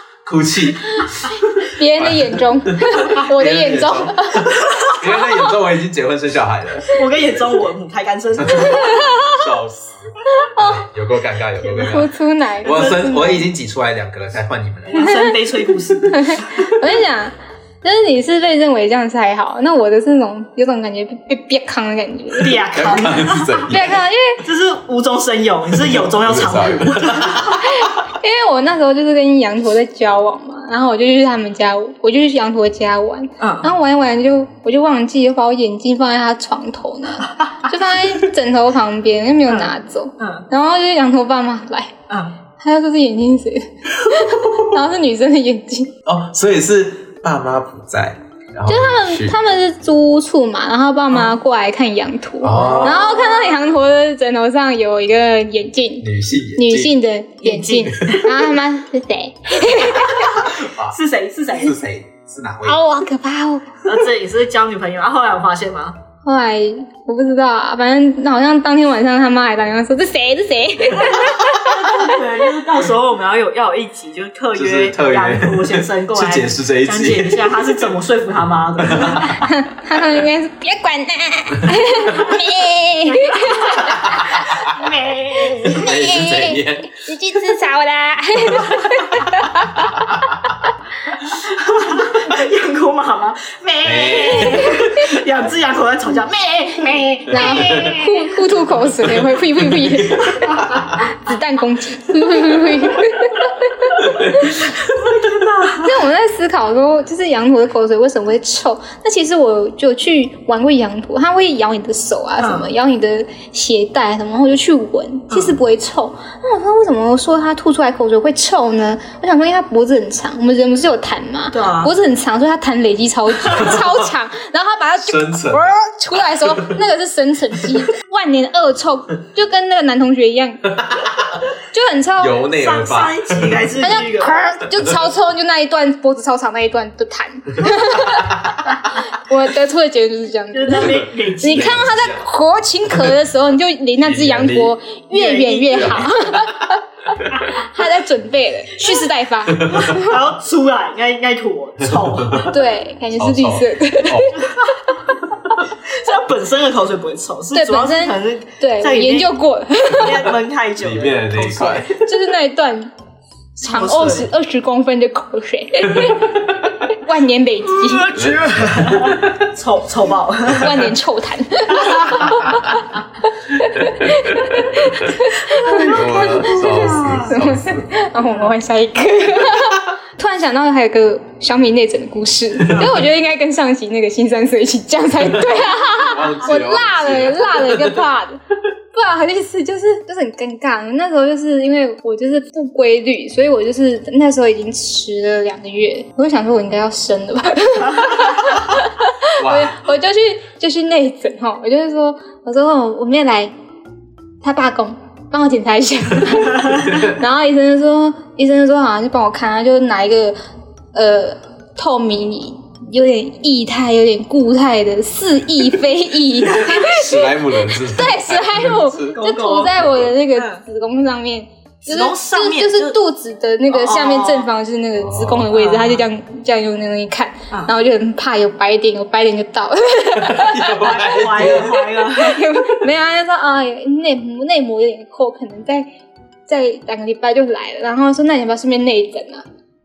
哭泣，别人的眼 中， 我的眼中，别人的眼中我已经结婚生小孩了， 我跟眼中我母胎单身。笑死，哦哎有够尴尬，有够尴哭尬，出来了。我生我已经挤出来两个了，该换你们了， 人生悲催故 事，我跟你讲，就是你是被认为这样是还好，那我的是那种有种感觉被被憋康的感觉。嗲刚康，刚是怎不要样？看，因为这是无中生有，你是有中要藏有 无。因为我那时候就是跟羊驼在交往嘛，然后我就去他们家，我就去羊驼家玩，嗯，然后玩一玩就我就忘记，就把我眼镜放在他床头那，就放在枕头旁边，又没有拿走。嗯然后就是羊驼爸妈来，嗯，他就说是眼镜是谁的，然后是女生的眼镜。哦，所以是爸妈不在，然后就他们他们是租屋处嘛，然后爸妈过来看羊驼，哦然后看到羊驼的枕头上有一个眼镜。女性眼镜女性的眼镜，然后他妈是谁？是谁？是谁？是谁？是哪位？哦，好可怕哦！呃，这也是交女朋友啊？后来我发现吗？后来我不知道啊，反正好像当天晚上他妈还打电话说这谁这谁， 对，就是到时候我们要有要有一集，就是特就是约特约杨国先生过去来解释这一讲解一集，下他是怎么说服他妈的。 他们应该是别管他，妹，没，你哎是怎样？你去吃草啦！养狗妈妈哎没，两只羊狗在吵架没没然 后没。互互吐口水，会呸呸呸，子弹攻击，呸呸呸呸。那我们在思考说，就是羊驼的口水为什么会臭？那其实我就去玩过羊驼，它会咬你的手啊，什么、咬你的鞋带啊什么，然后我就去闻，其实不会臭。那我说为什么说它吐出来口水会臭呢？我想说，因为它脖子很长，我们人不是有痰吗？对啊脖子很长，所以它痰累积超 超长，然后它把它就深层出来的 时候， 那个是深层肌，万年恶臭，就跟那个男同学一样。就很臭，由内而上发上。一集还是它那就个，咳 就超臭，就那一段脖子超长那一段就 弹。我得出的结论就是这样子。就是那边累积你看到它在活情壳的时候，你就离那只羊驼越远越好。 它在准备了，蓄势待 发。然后出来，那那坨臭， 对，感觉是绿色的。哦，这样本身的口水不会臭，是对主要是本身可能是对，我在里面研究过了，里面闷太久里面的那一块， 就是那一段长二十二十公分的口水， 万年 累积，臭臭爆，万年臭痰。哎我笑 死，笑死。然后我们换下一个。 突然想到还有个小米内诊的故 事，因为我觉得应该跟上集那个新三色一起讲才对啊，忘记我了，落忘记了落了一个 part。不好意思，就是就是很尴尬。那时候就是因为我就是不规律，所以我就是那时候已经迟了两个月。我就想说，我应该要生了吧，哇，我就去就去内诊哈，我就是说，我说哦我妹来，她罢工，帮我检查一下。然后医生就说，医生就说好像就帮我看，他就拿一个呃透明。有点液态，有点固态的，似液非液，史莱姆人是？ 对，史莱姆 就涂在我的那个子宫上面，就是子宫上面就是就就是肚子的那个下面正方，就是那个子宫的位置，哦他就这样这样用那个东西看，嗯然后我就很怕有白点，有白点就到 了。啊怀了怀了，没有，他就说啊，内膜内膜有点厚，可能在在两个礼拜就来了。然后说那你要不要顺便内诊啊？